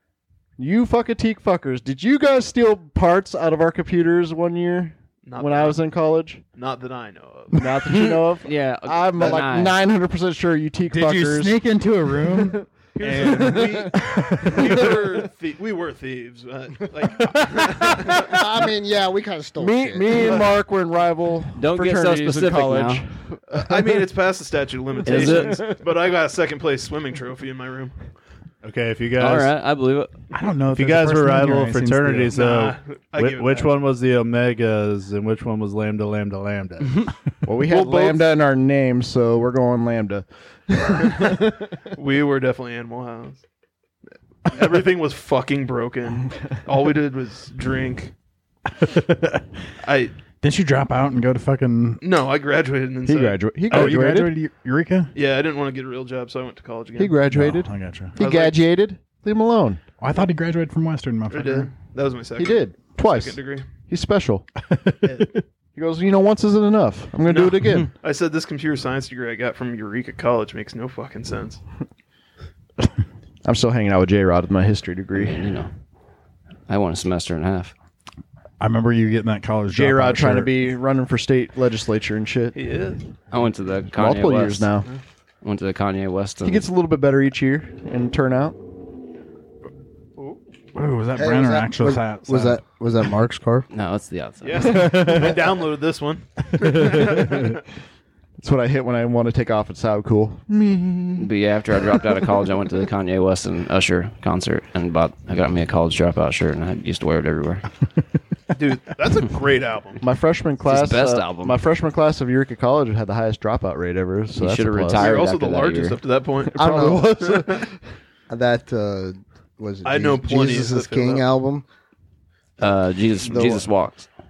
you fuckateek fuckers, did you guys steal parts out of our computers one year Not when that I was in college? Not that I know of. Not that you know of. Yeah, I'm but like nine. nine hundred percent sure you teak fuckers. into a room? Here's the- we, we were thie- we were thieves. but, like I mean, yeah, we kind of stole Me, shit. me and Mark were in rival. Don't get so fraternities in specific college. now. I mean, it's past the statute of Is it? limitations. But I got a second place swimming trophy in my room. Okay, if you All guys, right, I believe it. I don't know if, if you there's a guys were person in here rival who sings fraternities, Steel. though, Nah, I whi- give it which back. one was the Omegas and which one was Lambda Lambda Lambda? Well, we had Well, both- Lambda in our name, so we're going Lambda. We were definitely Animal House. Everything was fucking broken. All we did was drink. I Didn't you drop out and go to fucking? no, I graduated and then He said- graduated. He Oh, you graduated. graduated Eu- Eureka. Yeah, I didn't want to get a real job, so I went to college again. he graduated. Oh, I gotcha. He I was like- graduated. Leave him alone. Oh, I thought he graduated from Western, my I friend. did. That was my second. He did twice. second degree. He's special. He goes, you know, once isn't enough. I'm going to No. do it again. I said this computer science degree I got from Eureka College makes no fucking sense. I'm still hanging out with J Rod with my history degree. You know, I want a semester and a half. I remember you getting that college. J dropout Rod trying to shirt. be running for state legislature and shit. He is. I went to the Kanye Multiple West. years now. I went to the Kanye West. He And gets a little bit better each year in turnout. Oh, Ooh, was that Hey, Brenner was that- actual was, sat- was sat- that was that Mark's car? no, it's the outside. Yeah. I downloaded this one. That's what I hit when I want to take off at Sound Cool. But yeah, after I dropped out of college, I went to the Kanye West and Usher concert and bought. I got me a college dropout shirt, and I used to wear it everywhere. Dude, that's a great album. My freshman his class, best uh, album. My freshman class of Eureka College had the highest dropout rate ever. He So that's a should've plus. retired. You're also after the that largest year. up to that point. I don't know. That uh, was it I know plenty Jesus that is fill King up. album. Uh, Jesus, The- Jesus walks.